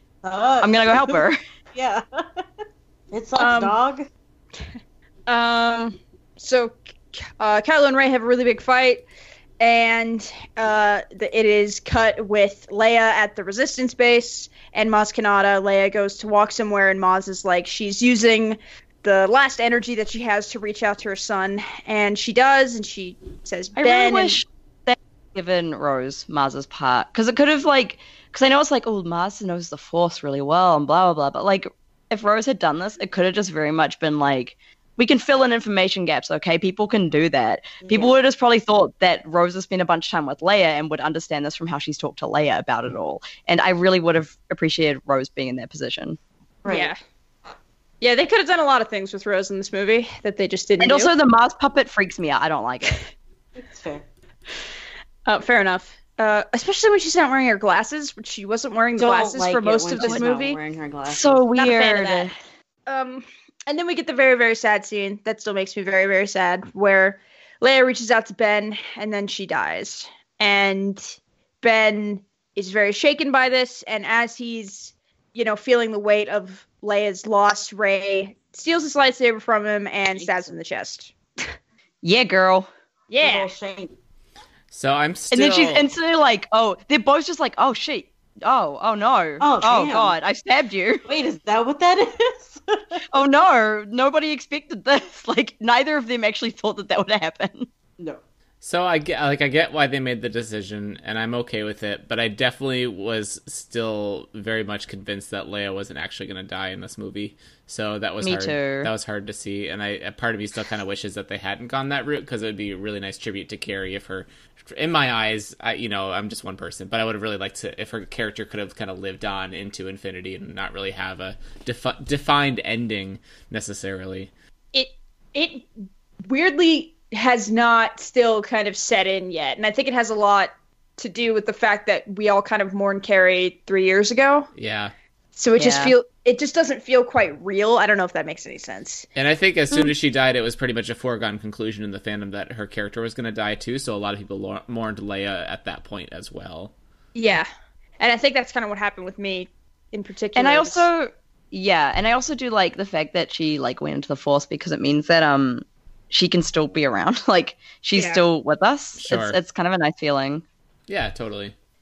I'm gonna go help her." Uh, yeah. it sucks, Um, dog. Um, so uh, Kylo and Ray have a really big fight, and uh, the, it is cut with Leia at the Resistance base, and Maz Kanata. Leia goes to walk somewhere, and Maz is like, she's using the last energy that she has to reach out to her son, and she does, and she says, I "Ben." really and- wish that given Rose Mars's part because it could have like because I know it's like oh Mars knows the Force really well and blah blah blah, but like if Rose had done this, it could have just very much been like we can fill in information gaps. Okay, people can do that. People would have just probably thought that Rose has spent a bunch of time with Leia and would understand this from how she's talked to Leia about it all. And I really would have appreciated Rose being in that position. Right. Yeah. Yeah, they could have done a lot of things with Rose in this movie that they just didn't. And do. also the Mars puppet freaks me out. I don't like it. It's fair. Uh, fair enough. Uh, especially when she's not wearing her glasses, which she wasn't wearing the Don't glasses like for it most when of this she's not movie. wearing her glasses. so Not a fan weird. of that. Um, and then we get the very, very sad scene that still makes me very, very sad, where Leia reaches out to Ben and then she dies. And Ben is very shaken by this, and as he's, you know, feeling the weight of Leia's loss, Ray steals his lightsaber from him and stabs him in the chest. Yeah, girl. Yeah. Little Shane. So I'm still. And then she's instantly like, "Oh, they're both just like, oh shit, oh, oh no, Oh, damn. god, I stabbed you. Wait, is that what that is? Oh no, nobody expected this. Like neither of them actually thought that that would happen. no. So I get like I get why they made the decision, and I'm okay with it. But I definitely was still very much convinced that Leia wasn't actually going to die in this movie. So that was Me hard. too. That was hard to see, and I a part of me still kind of wishes that they hadn't gone that route because it would be a really nice tribute to Carrie if her. In my eyes, I you know I'm just one person, but I would have really liked to if her character could have kind of lived on into infinity and not really have a defi- defined ending necessarily. it it weirdly has not still kind of set in yet, and I think it has a lot to do with the fact that we all kind of mourned Carrie three years ago. Yeah, So it just Yeah. feel it just doesn't feel quite real. I don't know if that makes any sense. And I think as soon as she died, it was pretty much a foregone conclusion in the fandom that her character was going to die too. So a lot of people lo- mourned Leia at that point as well. Yeah, and I think that's kind of what happened with me in particular. and I also yeah, and I also do like the fact that she like went into the force because it means that um she can still be around. Like she's Yeah. still with us. Sure. It's it's kind of a nice feeling. Yeah, totally.